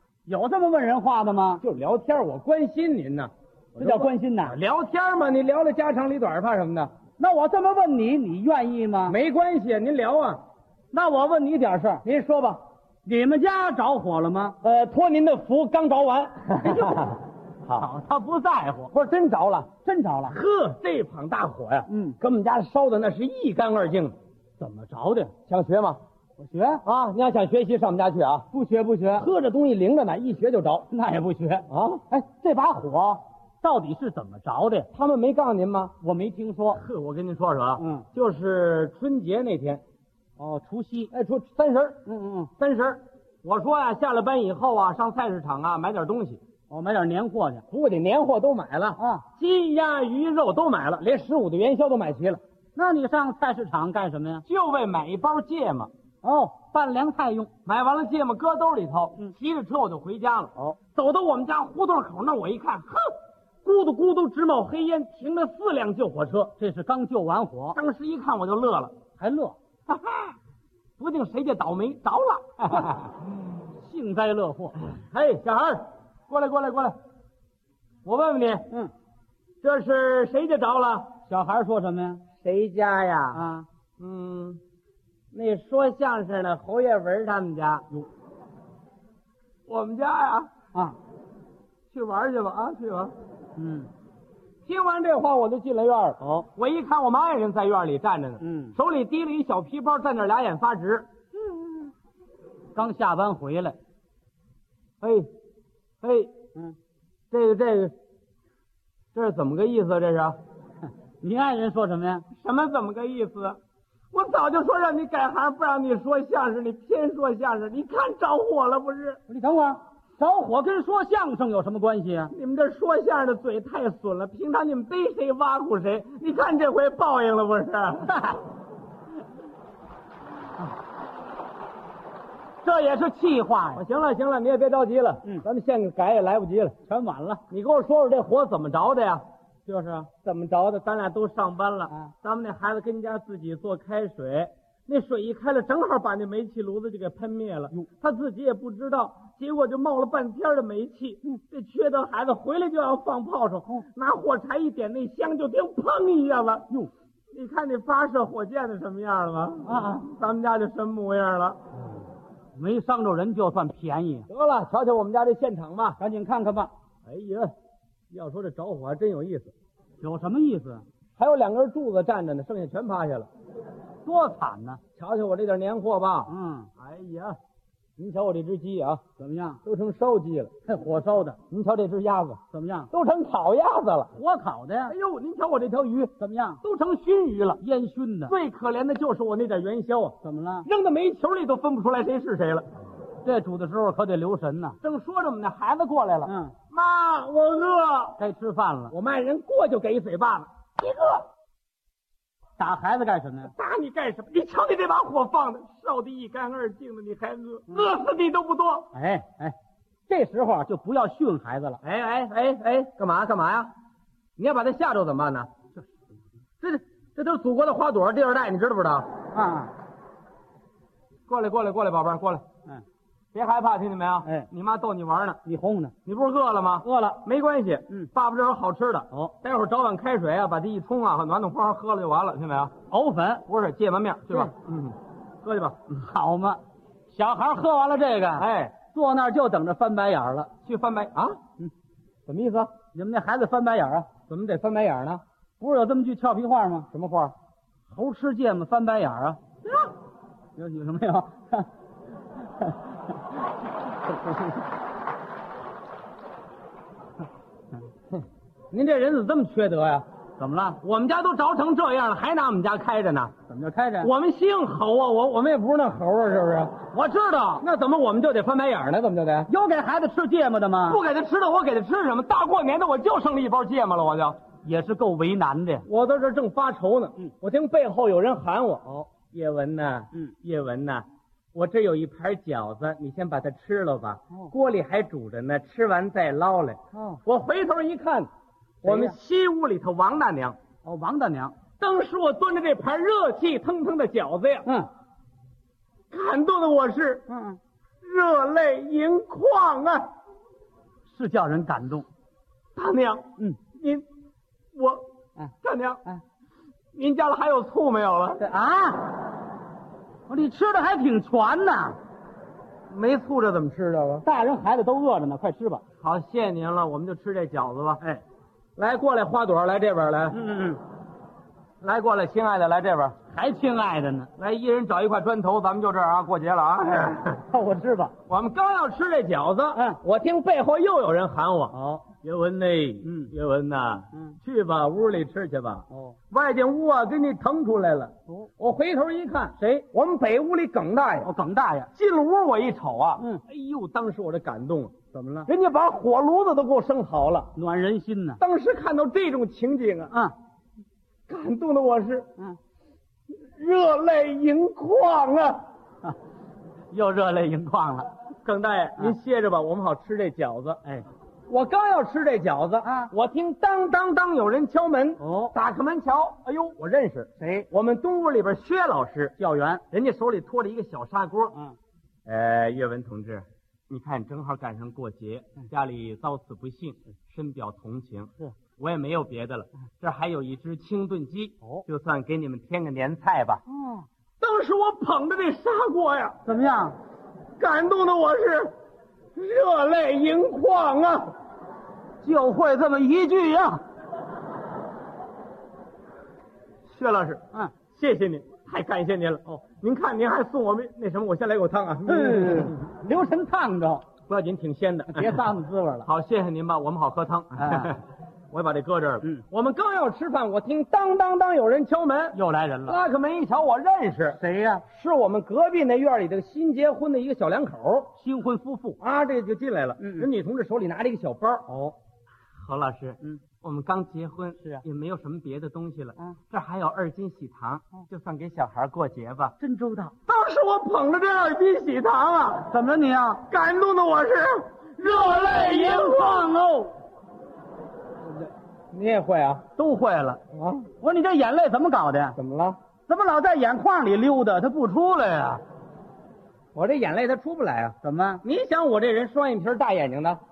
有这么问人话的吗？就聊天，我关心您呢，这叫关心呐。聊天嘛，你聊聊家长里短，怕什么呢？那我这么问你，你愿意吗？没关系，您聊啊，那我问你点事儿，您说吧。你们家着火了吗？哎呃，托您的福，刚着完， 好，好，他不在乎，不是真着了。真着了。呵，这捧大火呀，嗯给我们家烧的那是一干二净。怎么着的？想学吗？我学啊，你要想学习，上我们家去啊。不学不学，喝这东西灵着呢，一学就着那也不学啊。啊。哎，这把火到底是怎么着的？他们没告诉您吗？我没听说。呵，我跟您说说啊，嗯，就是春节那天，哦，除夕。哎，初三十儿，嗯嗯嗯，三十儿，我说呀、下了班以后啊，上菜市场啊买点东西，我哦买点年货去。不过得年货都买了，啊，鸡鸭鱼肉都买了，连十五的元宵都买齐了，那你上菜市场干什么呀？就为买一包芥末。哦，拌凉菜用。嗯买完了芥末搁兜里头，骑着车我就回家了。哦，走到我们家胡同口那儿，我一看，哼，咕嘟咕嘟直冒黑烟，停了四辆救火车。这是刚救完火，当时一看我就乐了，还乐，哈哈，不定谁家倒霉着了。 幸灾乐祸。嘿，小孩儿，过来过来过来，我问问你，嗯，这是谁家着了？小孩说什么呀？谁家呀？啊，嗯，那说相声的侯月文他们家。哟我们家呀，啊，去玩去吧啊，去吧。嗯，听完这话，我就进了院儿。哦，我一看，我们爱人在院里站着呢，嗯手里提了一小皮包，站那儿俩眼发直。刚下班回来。嘿，嘿，嗯，这个这个，这是怎么个意思啊？这是你爱人说什么呀？什么怎么个意思啊？我早就说让你改行，不让你说相声，你偏说相声，你看着火了不是？你等会儿，着火跟说相声有什么关系啊？你们这说相声的嘴太损了，平常你们逮谁挖苦谁，你看这回报应了不是？ 这也是气话呀，哦行了行了，你也别着急了，嗯咱们现在改也来不及了。全晚了。你给我说说这火怎么着的呀？就是啊，怎么着的？咱俩都上班了，啊咱们那孩子跟家自己做开水，那水一开了，正好把那煤气炉子就给喷灭了哟。他自己也不知道，结果就冒了半天的煤气。这缺德孩子回来就要放炮仗，拿火柴一点，那香就听砰一下子。哟，你看那发射火箭的什么样了吗？啊啊，咱们家就什么模样了？没伤着人就算便宜。得了，瞧瞧我们家这现场吧。赶紧看看吧，哎呀，要说这着火还真有意思，有什么意思？还有两根柱子站着呢，剩下全趴下了。多惨呐！瞧瞧我这点年货吧。嗯，哎呀，您瞧我这只鸡啊，怎么样？都成烧鸡了。这火烧的您瞧这只鸭子，怎么样？都成烤鸭子了。火烤的呀哎？呦，您瞧我这条鱼，怎么样？都成熏鱼了。烟熏的？最可怜的就是我那点元宵啊，怎么了？扔到煤球里都分不出来谁是谁了。这煮的时候可得留神呐。正说着，我们那孩子过来了，嗯，妈，我饿。该吃饭了。我们爱人过就给一嘴巴子，你饿。打孩子干什么呀？打你干什么？你瞧你这把火放的，烧的一干二净的，你还饿？饿死你都不多。哎哎，这时候啊就不要训孩子了。哎哎哎哎，干嘛干嘛呀？你要把他吓着怎么办呢？这这这都是祖国的花朵，第二代，你知道不知道？啊，过来过来过来，宝贝儿，过来，嗯，别害怕，听见没有？哎你妈逗你玩呢，你哄呢？你不是饿了吗？饿了。没关系，嗯爸爸这有好吃的，哦，待会儿找碗开水啊，把这一冲啊，暖暖和和喝了就完了，听见没有？藕粉不是芥末面，对吧对？嗯，喝去吧。好嘛，小孩喝完了这个，，哎，坐那儿就等着翻白眼儿了。去翻白啊？嗯，什么意思啊？你们那孩子翻白眼儿啊？怎么得翻白眼儿呢？不是有这么句俏皮话吗？什么话？猴吃芥末翻白眼儿啊？有有什么有？您这人怎么这么缺德呀、怎么了？我们家都着成这样了，还拿我们家开着呢。 怎么们就开展。我们姓侯啊，我我我们也不是那猴啊，是不是？我知道，那怎么我们就得翻白眼儿呢？怎么就得？有给孩子吃芥末的吗啊不给他吃的，我给他吃什么？大过年的我就剩了一包芥末了，我就。嗯也是够为难的。我在这儿正发愁呢，我听背后有人喊我，哦，叶文呐、嗯，叶文呐、我这有一盘饺子，你先把它吃了吧，哦锅里还煮着呢，吃完再捞来。哦我回头一看，我们西屋里头王大娘，哦，王大娘，当时我端着这盘热气腾腾的饺子呀，嗯感动的我是嗯，热泪盈眶啊！是叫人感动。大娘，嗯，您，我啊，大娘，啊您家里还有醋没有了？啊，我你吃的还挺全呢。没醋这怎么吃的了？大人孩子都饿着呢，快吃吧。好，谢谢您了，我们就吃这饺子吧。哎，来过来，花朵，来这边来，嗯嗯，来过来，亲爱的，来这边，还亲爱的呢。来，一人找一块砖头，咱们就这儿啊，过节了啊。我吃吧。 我们刚要吃这饺子，哎嗯我听背后又有人喊我，哦岳文呢？嗯岳文呐、嗯去吧，屋里吃去吧。哦外间屋啊，给你腾出来了。哦，我回头一看，谁？我们北屋里耿大爷哦，耿大爷，进了屋，我一瞅啊，嗯哎呦，当时我这感动啊，怎么了？人家把火炉子都给我生好了。暖人心呢。当时看到这种情景啊，啊感动的我是嗯，热泪盈眶 啊！又热泪盈眶了。耿大爷，您歇着吧，我们好吃这饺子。哎，啊我刚要吃这饺子啊我听当当当有人敲门。哦打开门瞧，哎呦，我认识谁？我们东屋里边薛老师，教员。人家手里托着一个小砂锅。嗯，呃，岳文同志，你看正好赶上过节，家里遭此不幸，深表同情。是，我也没有别的了，这还有一只清炖鸡，哦就算给你们添个年菜吧。哦，当时我捧着这砂锅呀，怎么样？感动的我是热泪盈眶啊！就会这么一句呀、薛老师，嗯，谢谢您，太感谢您了。哦，您看您还送我们那什么，我先来口汤啊。嗯，留神烫着， 不要紧，挺鲜的，别脏。耽误滋味了。好，谢谢您吧，我们好喝汤。哎 我也把这搁这儿了。嗯，我们刚要吃饭，我听当当当有人敲门，又来人了，拉开门一瞧，我认识，谁呀、是我们隔壁那院里的新结婚的一个小两口新婚夫妇。啊，这就进来了。嗯嗯人女同志手里拿着一个小包。哦，侯老师，嗯，我们刚结婚，是啊也没有什么别的东西了。啊，这还有二斤喜糖，就算给小孩过节吧。真周到。嗯当时我捧着这二斤喜糖啊，怎么了你啊？感动的我是热泪盈眶哦。你也会啊？都会了。啊？我说你这眼泪怎么搞的？怎么了？怎么老在眼眶里溜达，它不出来呀、我这眼泪它出不来啊！怎么？你想我这人双眼皮儿大眼睛的，